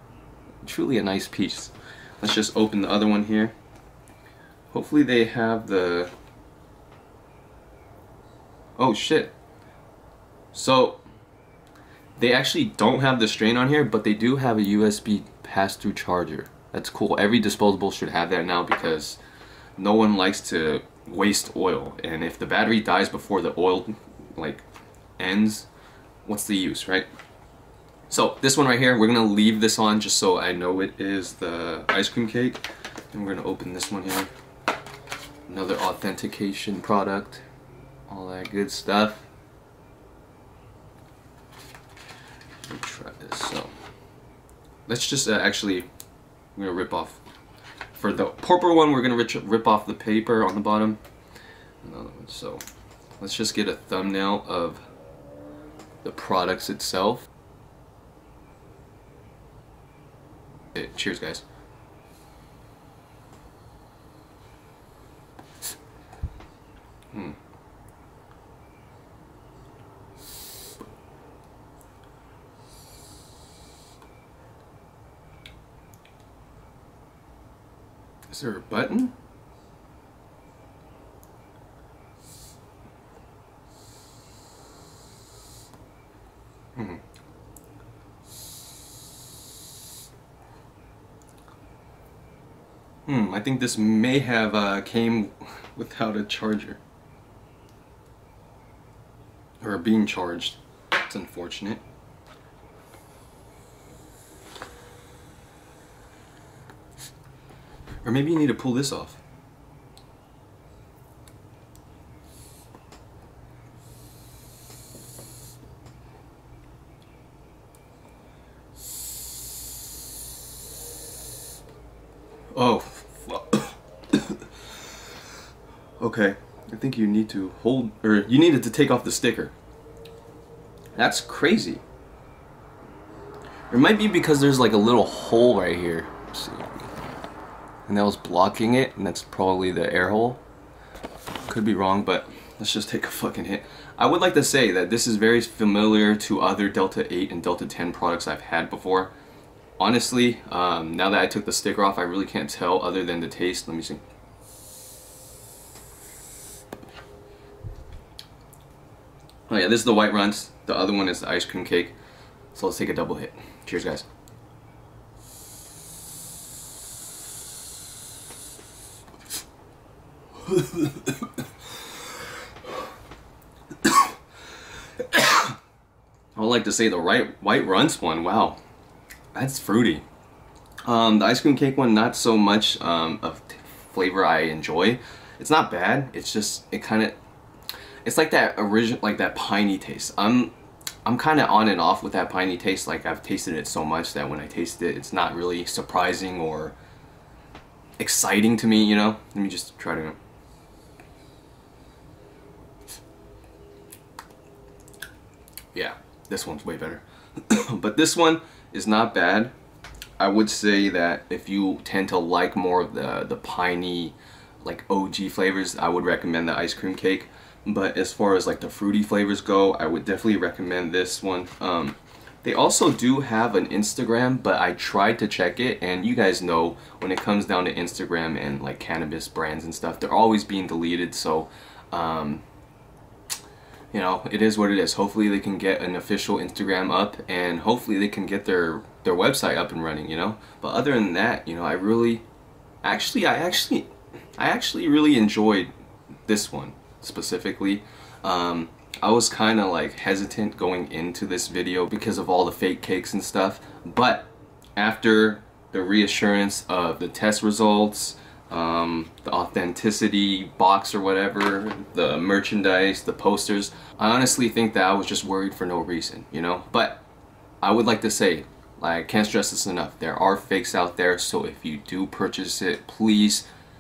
truly a nice piece. Let's just open the other one here. Hopefully they have the Oh shit. So they actually don't have the strain on here, but they do have a USB pass-through charger. That's cool. Every disposable should have that now because no one likes to waste oil. And if the battery dies before the oil like ends, what's the use, right? So this one right here, we're gonna leave this on just so I know it is the ice cream cake. And we're gonna open this one here. Another authentication product, all that good stuff. Let me try this. So let's just uh, actually, I'm gonna rip off. For the purple one, we're gonna rip, rip off the paper on the bottom. Another one. So let's just get a thumbnail of the products itself. Okay, cheers, guys. Hmm. Is there a button? Hmm. Hmm, I think this may have uh, came without a charger. Or being charged. It's unfortunate. Maybe you need to pull this off. Oh, okay. I think you need to hold, or you needed to take off the sticker. That's crazy. It might be because there's like a little hole right here. Let's see and that was blocking it and that's probably the air hole. Could be wrong but let's just take a fucking hit. I would like to say that this is very familiar to other Delta 8 and Delta 10 products I've had before. Honestly um, now that I took the sticker off I really can't tell other than the taste. Let me see. Oh yeah this is the White Runtz. The other one is the ice cream cake. So let's take a double hit. Cheers guys I would like to say the right White Runtz one. Wow, that's fruity. Um, the ice cream cake one, not so much um, of flavor I enjoy. It's not bad. It's just it kind of it's like that original like that piney taste. I'm I'm kind of on and off with that piney taste. Like I've tasted it so much that when I taste it, it's not really surprising or exciting to me. You know. Let me just try to. Yeah, this one's way better. but this one is not bad. I would say that if you tend to like more of the, the piney, like OG flavors, I would recommend the ice cream cake. But as far as like the fruity flavors go, I would definitely recommend this one. Um, they also do have an Instagram, but I tried to check it, and you guys know when it comes down to Instagram and like cannabis brands and stuff, they're always being deleted. So um, you know, it is what it is. Hopefully they can get an official Instagram up and hopefully they can get their their website up and running, you know? But other than that, you know, I really actually I actually I actually really enjoyed this one specifically. Um, I was kind of like hesitant going into this video because of all the fake cakes and stuff, but after the reassurance of the test results, um, the authenticity box or whatever, the merchandise, the posters. I honestly think that I was just worried for no reason, you know? But I would like to say, I can't stress this enough, there are fakes out there, so if you do purchase it, please